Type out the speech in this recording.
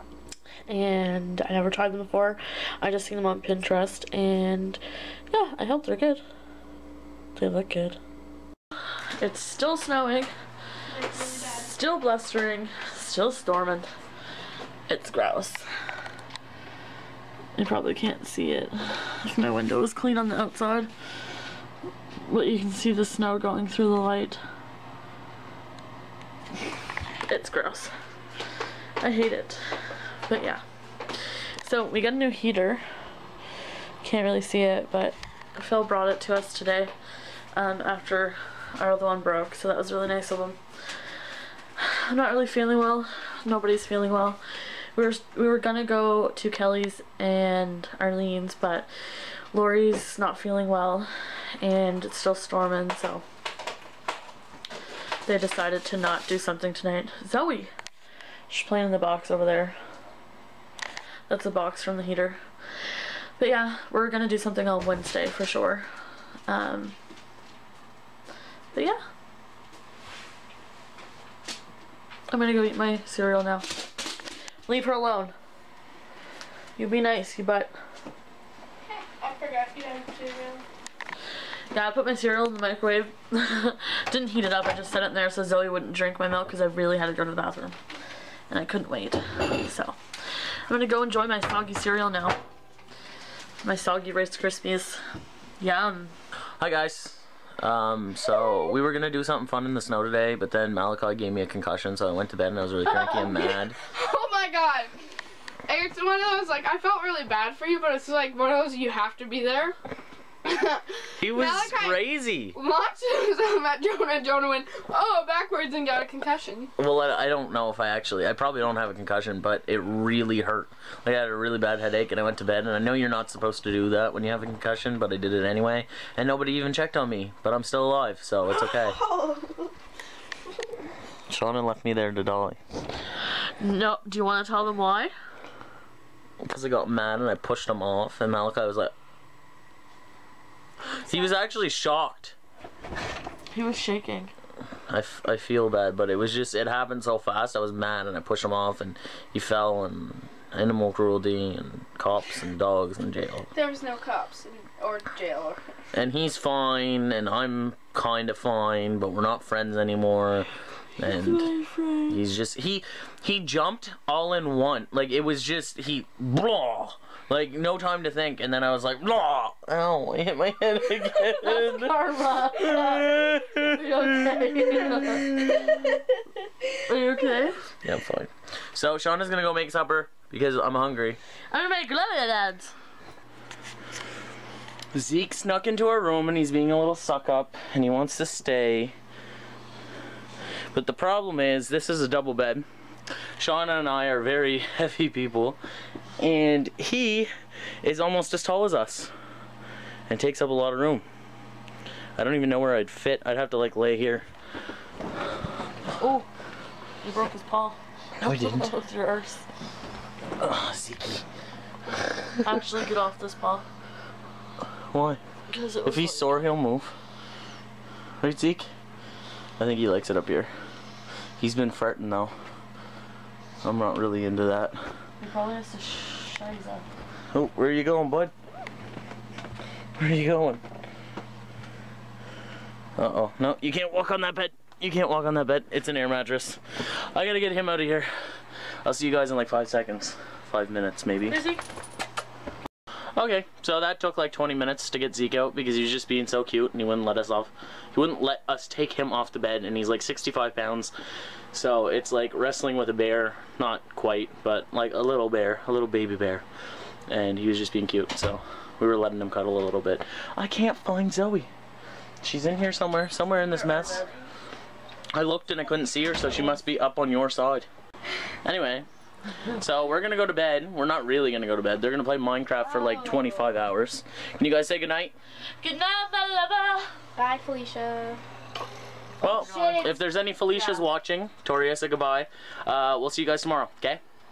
And I never tried them before. I just seen them on Pinterest and yeah, I hope they're good. They look good. It's still snowing. Still blustering. Still storming. It's gross. You probably can't see it my window is clean on the outside. But you can see the snow going through the light. It's gross. I hate it. But yeah. So we got a new heater. Can't really see it, but Phil brought it to us today um, after our other one broke, so that was really nice of him. I'm not really feeling well. Nobody's feeling well. We were we were gonna go to Kelly's and Arlene's, but Lori's not feeling well, and it's still storming, so they decided to not do something tonight. Zoey! She's playing in the box over there. That's the box from the heater. But yeah, we're gonna do something on Wednesday for sure. Um, but yeah. I'm gonna go eat my cereal now. Leave her alone. You be nice, you butt. I forgot you had cereal. Yeah, I put my cereal in the microwave. Didn't heat it up, I just set it in there so Zoey wouldn't drink my milk because I really had to go to the bathroom. And I couldn't wait. So, I'm gonna go enjoy my soggy cereal now. My soggy Rice Krispies. Yum. Hi guys. Um, so we were gonna do something fun in the snow today, but then Malachi gave me a concussion, so I went to bed and I was really cranky and mad. Oh my god. It's one of those, like, I felt really bad for you, but it's like one of those you have to be there. He was Malachi- crazy. Watch I met Jonah and Jonah went, oh, backwards and got a concussion. Well, I, I don't know if I actually, I probably don't have a concussion, but it really hurt. I had a really bad headache and I went to bed, and I know you're not supposed to do that when you have a concussion, but I did it anyway, and nobody even checked on me, but I'm still alive, so it's okay. Shawna left me there to die. No, do you want to tell them why? Because I got mad and I pushed him off, and Malachi was like, he was actually shocked. He was shaking. I, f- I feel bad, but it was just, it happened so fast. I was mad and I pushed him off and he fell and animal cruelty and cops and dogs and jail. There was no cops in, or jail. And he's fine, and I'm kind of fine, but we're not friends anymore. And he's just he he jumped all in one. Like it was just he blah. Like no time to think, and then I was like blah. Ow! I hit my head again. Karma. Are you okay? Are you okay? yeah, I'm fine. So Shawna's gonna go make supper because I'm hungry. I'm gonna make lemonades. Zeke snuck into our room and he's being a little suck up and he wants to stay. But the problem is, this is a double bed. Shawna and I are very heavy people, and he is almost as tall as us and takes up a lot of room. I don't even know where I'd fit. I'd have to like lay here. Oh, you broke his paw. No, I didn't. With your arse. Ugh, Zeke. Actually, get off this paw. Why? Because it If he's like- sore, he'll move. Right, Zeke? I think he likes it up here. He's been farting though. I'm not really into that. He probably has to shize up. Oh, where are you going, bud? Where are you going? Uh oh. No, you can't walk on that bed. You can't walk on that bed. It's an air mattress. I gotta get him out of here. I'll see you guys in like five seconds. Five minutes, maybe. Busy? Okay, so that took like 20 minutes to get Zeke out because he was just being so cute and he wouldn't let us off. He wouldn't let us take him off the bed and he's like 65 pounds. So it's like wrestling with a bear. Not quite, but like a little bear, a little baby bear. And he was just being cute, so we were letting him cuddle a little bit. I can't find Zoey. She's in here somewhere, somewhere in this mess. I looked and I couldn't see her, so she must be up on your side. Anyway, so we're gonna go to bed. We're not really gonna go to bed. They're gonna play Minecraft for like 25 hours. Can you guys say goodnight? Good night, my lover. Bye, Felicia. Well, if there's any Felicias watching, Toria, say goodbye. Uh, we'll see you guys tomorrow, okay?